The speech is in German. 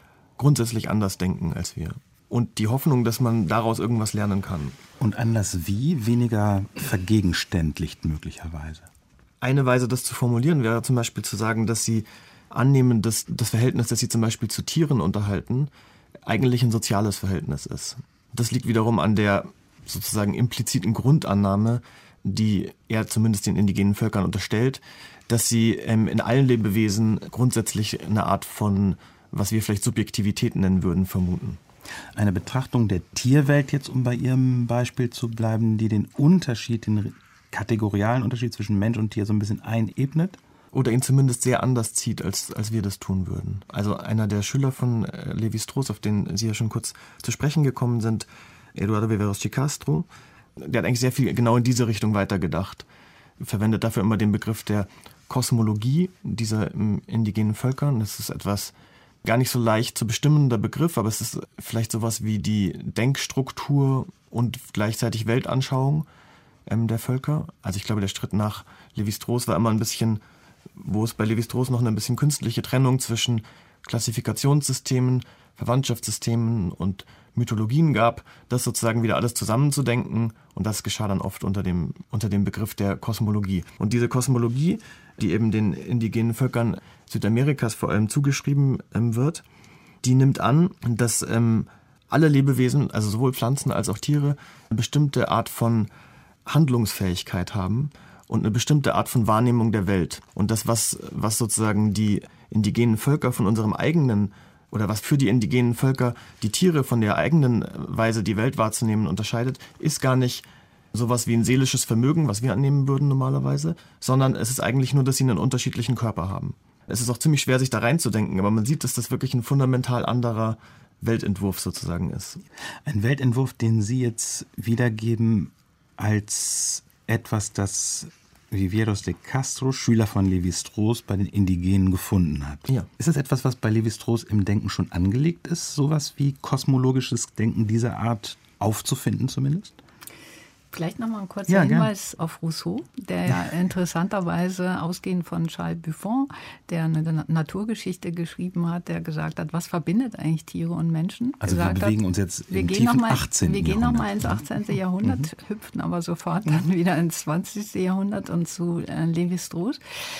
grundsätzlich anders denken als wir. Und die Hoffnung, dass man daraus irgendwas lernen kann. Und anders wie? Weniger vergegenständlicht möglicherweise. Eine Weise, das zu formulieren, wäre zum Beispiel zu sagen, dass sie annehmen, dass das Verhältnis, das sie zum Beispiel zu Tieren unterhalten, eigentlich ein soziales Verhältnis ist. Das liegt wiederum an der sozusagen impliziten Grundannahme, die er zumindest den indigenen Völkern unterstellt, dass sie ähm, in allen Lebewesen grundsätzlich eine Art von, was wir vielleicht Subjektivität nennen würden, vermuten. Eine Betrachtung der Tierwelt jetzt, um bei Ihrem Beispiel zu bleiben, die den Unterschied, den kategorialen Unterschied zwischen Mensch und Tier so ein bisschen einebnet? Oder ihn zumindest sehr anders zieht, als, als wir das tun würden. Also einer der Schüler von äh, Levi Strauss, auf den Sie ja schon kurz zu sprechen gekommen sind, Eduardo Viveros Castro, der hat eigentlich sehr viel genau in diese Richtung weitergedacht. Verwendet dafür immer den Begriff der Kosmologie dieser ähm, indigenen Völker. Das ist etwas gar nicht so leicht zu bestimmender Begriff, aber es ist vielleicht sowas wie die Denkstruktur und gleichzeitig Weltanschauung ähm, der Völker. Also ich glaube, der Schritt nach Levi-Strauss war immer ein bisschen, wo es bei Levi-Strauss noch eine bisschen künstliche Trennung zwischen Klassifikationssystemen, Verwandtschaftssystemen und Mythologien gab, das sozusagen wieder alles zusammenzudenken. Und das geschah dann oft unter dem, unter dem Begriff der Kosmologie. Und diese Kosmologie, die eben den indigenen Völkern Südamerikas vor allem zugeschrieben ähm, wird, die nimmt an, dass ähm, alle Lebewesen, also sowohl Pflanzen als auch Tiere, eine bestimmte Art von Handlungsfähigkeit haben und eine bestimmte Art von Wahrnehmung der Welt. Und das, was, was sozusagen die indigenen Völker von unserem eigenen oder was für die indigenen Völker die Tiere von der eigenen Weise, die Welt wahrzunehmen, unterscheidet, ist gar nicht sowas wie ein seelisches Vermögen, was wir annehmen würden normalerweise, sondern es ist eigentlich nur, dass sie einen unterschiedlichen Körper haben. Es ist auch ziemlich schwer, sich da reinzudenken, aber man sieht, dass das wirklich ein fundamental anderer Weltentwurf sozusagen ist. Ein Weltentwurf, den Sie jetzt wiedergeben als etwas, das Vivieros de Castro, Schüler von Levi-Strauss, bei den Indigenen gefunden hat. Ja. Ist das etwas, was bei Levi-Strauss im Denken schon angelegt ist, sowas wie kosmologisches Denken dieser Art aufzufinden zumindest? Vielleicht nochmal ein kurzer ja, Hinweis gern. auf Rousseau, der ja interessanterweise ausgehend von Charles Buffon, der eine Naturgeschichte geschrieben hat, der gesagt hat, was verbindet eigentlich Tiere und Menschen? Also gesagt wir bewegen hat, uns jetzt im tiefen mal, 18. Wir gehen nochmal ins 18. Jahrhundert, mhm. hüpften aber sofort dann wieder ins 20. Jahrhundert und zu äh, Lévi-Strauss.